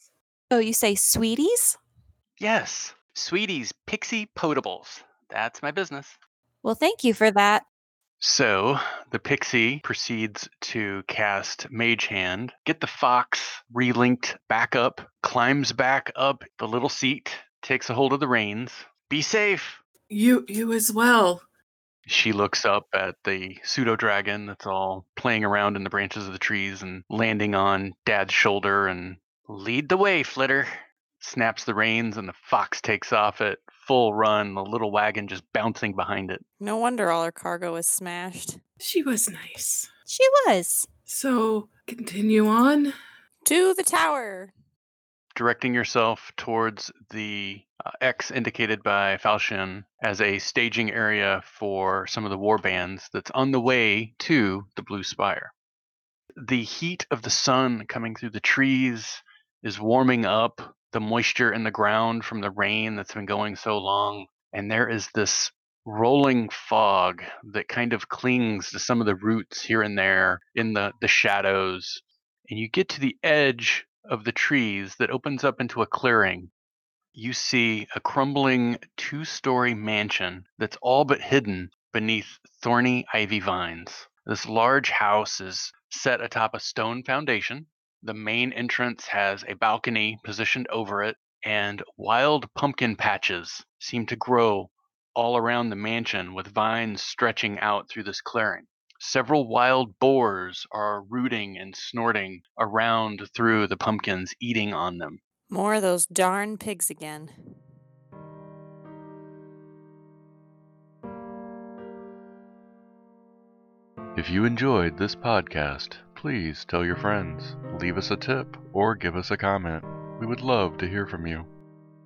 so you say sweeties? Yes, sweeties, pixie potables. That's my business. Well, thank you for that. So the pixie proceeds to cast Mage Hand, get the fox relinked back up, climbs back up the little seat, takes a hold of the reins. Be safe. You you as well. She looks up at the pseudo dragon that's all playing around in the branches of the trees and landing on Dad's shoulder and Lead the way, Flitter. snaps the reins, and the fox takes off at full run, the little wagon just bouncing behind it. No wonder all her cargo is smashed. She was nice. She was. So continue on. To the tower. directing yourself towards the uh, X indicated by Falchion as a staging area for some of the war bands that's on the way to the Blue Spire. The heat of the sun coming through the trees is warming up the moisture in the ground from the rain that's been going so long, and there is this rolling fog that kind of clings to some of the roots here and there in the, the shadows and you get to the edge of the trees that opens up into a clearing. You see a crumbling two story mansion that's all but hidden beneath thorny ivy vines. This large house is set atop a stone foundation. The main entrance has a balcony positioned over it, and wild pumpkin patches seem to grow all around the mansion with vines stretching out through this clearing. Several wild boars are rooting and snorting around through the pumpkins, eating on them. More of those darn pigs again. If you enjoyed this podcast, please tell your friends, leave us a tip, or give us a comment. We would love to hear from you.